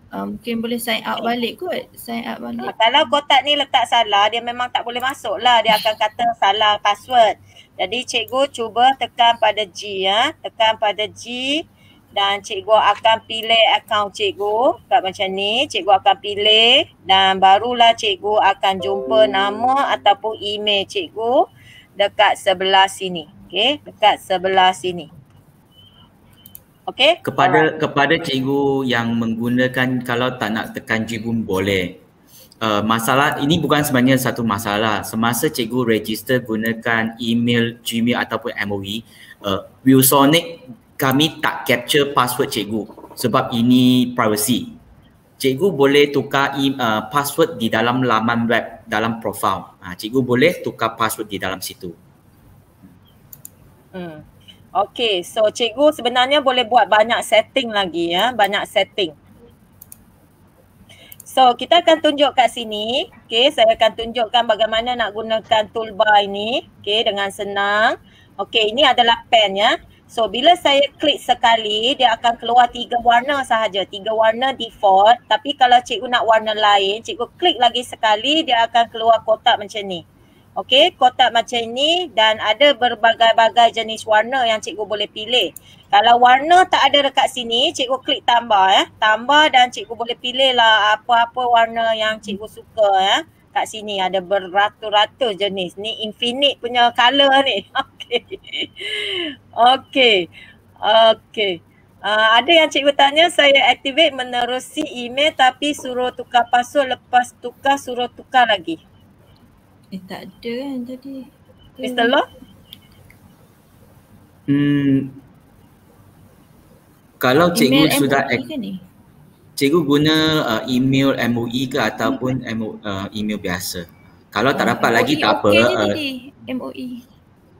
Uh, mungkin boleh sign out balik kot. Sign out balik. Uh, kalau kotak ni letak salah dia memang tak boleh masuk lah. Dia akan kata salah password. Jadi cikgu cuba tekan pada G ya. Tekan pada G dan cikgu akan pilih akaun cikgu kat macam ni cikgu akan pilih dan barulah cikgu akan jumpa nama ataupun email cikgu dekat sebelah sini. Okey, dekat sebelah sini. Okey? Kepada Alright. kepada cikgu yang menggunakan kalau tak nak tekan G pun boleh. Uh, masalah ini bukan sebenarnya satu masalah. Semasa cikgu register gunakan email Gmail ataupun MOE, uh, Wilsonic kami tak capture password cikgu sebab ini privacy cikgu boleh tukar uh, password di dalam laman web dalam profile. Ha, cikgu boleh tukar password di dalam situ. Hmm. Okay, so cikgu sebenarnya boleh buat banyak setting lagi ya, banyak setting. So kita akan tunjuk kat sini, okay, saya akan tunjukkan bagaimana nak gunakan toolbar ini, okay, dengan senang. Okay, ini adalah pen ya. So bila saya klik sekali dia akan keluar tiga warna sahaja, tiga warna default. Tapi kalau cikgu nak warna lain, cikgu klik lagi sekali dia akan keluar kotak macam ni. Okey, kotak macam ni dan ada berbagai-bagai jenis warna yang cikgu boleh pilih. Kalau warna tak ada dekat sini, cikgu klik tambah ya. Tambah dan cikgu boleh pilih lah apa-apa warna yang cikgu suka ya. Kat sini ada beratus-ratus jenis. Ni infinite punya color ni. Okey. Okey. Okey. Uh, ada yang cikgu tanya saya activate menerusi email tapi suruh tukar password lepas tukar suruh tukar lagi. Eh tak ada kan tadi. Mr. Law? Hmm. Kalau cikgu email sudah ni? Cikgu guna uh, email MOE ke ataupun MO, uh, email biasa. Kalau tak dapat MOE lagi tak apa. Okay uh, MOE